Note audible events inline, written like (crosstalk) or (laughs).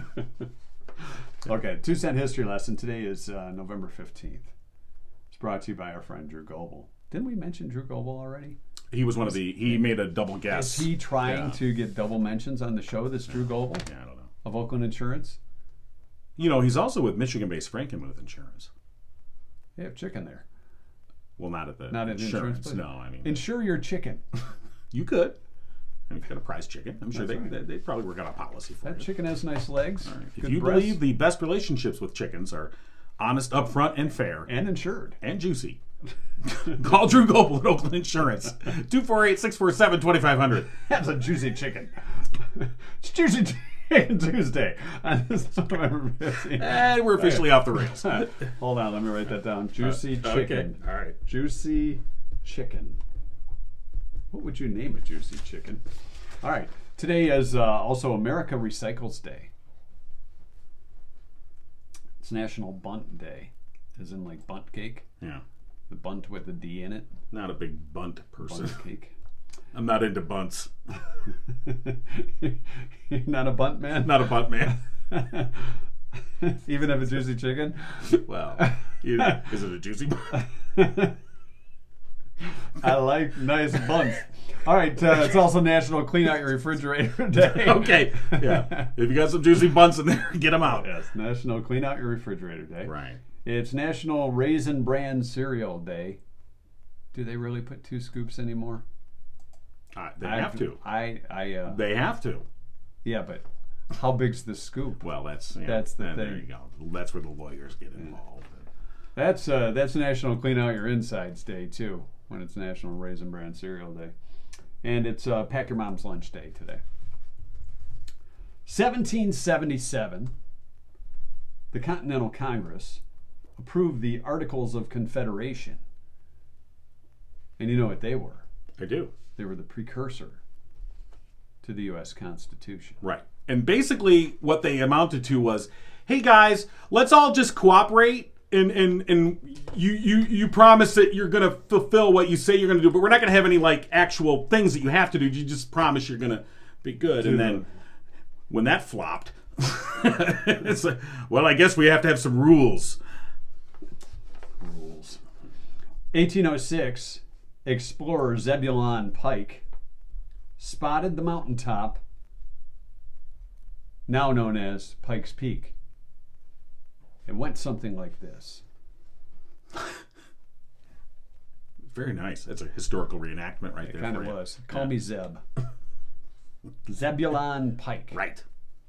Okay, two cent history lesson. Today is uh, November 15th. It's brought to you by our friend Drew Goebel. Didn't we mention Drew Goebel already? He was one of the, he made a double guess. Is he trying Yeah. to get double mentions on the show? This Drew Goebel Yeah, I don't know. of Oakland Insurance? You know, he's also with Michigan based Frankenmuth Insurance. They have chicken there. Well, not at the Not at the insurance place? No, I mean, Insure your chicken. (laughs) you could. And if you got a prize chicken, I'm sure they, they, they'd probably work out a policy for That you. chicken has nice legs. If good you breasts, believe the best relationships with chickens are honest, upfront, and fair, and, insured, and juicy, (laughs) call Drew Goebel at Oakland Insurance. (laughs) 248 647 2500. That's a juicy chicken. it's Juicy Chicken Tuesday on this November 15th. And we're officially off the rails. (laughs) Hold on, let me write that down. Juicy Okay, chicken. All right. Juicy chicken. What would you name a juicy chicken? All right. Today is uh, also America Recycles Day. It's National Bundt Day, as in like bundt cake. Yeah. The bundt with the D in it. Not a big bundt person. Bundt cake. (laughs) I'm not into bundts. You're (laughs) not a bundt man? Not a bundt man. (laughs) Even if it's juicy chicken? Well, you- is it a juicy bundt? I like nice buns. All right, uh, it's also National Clean Out Your Refrigerator (laughs) Day. Okay. Yeah. (laughs) If you got some juicy buns in there, get them out. Yes, National Clean Out Your Refrigerator Day. Right. It's National Raisin Bran Cereal Day. Do they really put two scoops anymore? Uh, they I- have to. I, I, uh, They have to. yeah, but how big's the scoop? Well, that's yeah, That's the and There you go. That's where the lawyers get involved. That's uh, that's National Clean Out Your Insides Day too, when it's National Raisin Bran Cereal Day, and it's uh, Pack Your Mom's Lunch Day today. 1777, the Continental Congress approved the Articles of Confederation, and you know what they were? I do. They were the precursor to the U.S. Constitution. Right. And basically, what they amounted to was, "Hey guys, let's all just cooperate." And, and, and you, you, you promise that you're going to fulfill what you say you're going to do, but we're not going to have any like actual things that you have to do. You just promise you're going to be good. and then when that flopped, (laughs) it's like, well, I guess we have to have some rules. rules. 1806, explorer Zebulon Pike spotted the mountaintop now known as Pike's Peak. It went something like this. (laughs) Very nice. That's a historical reenactment right It there. kind of was. Call me Zeb. Zebulon Pike. Right.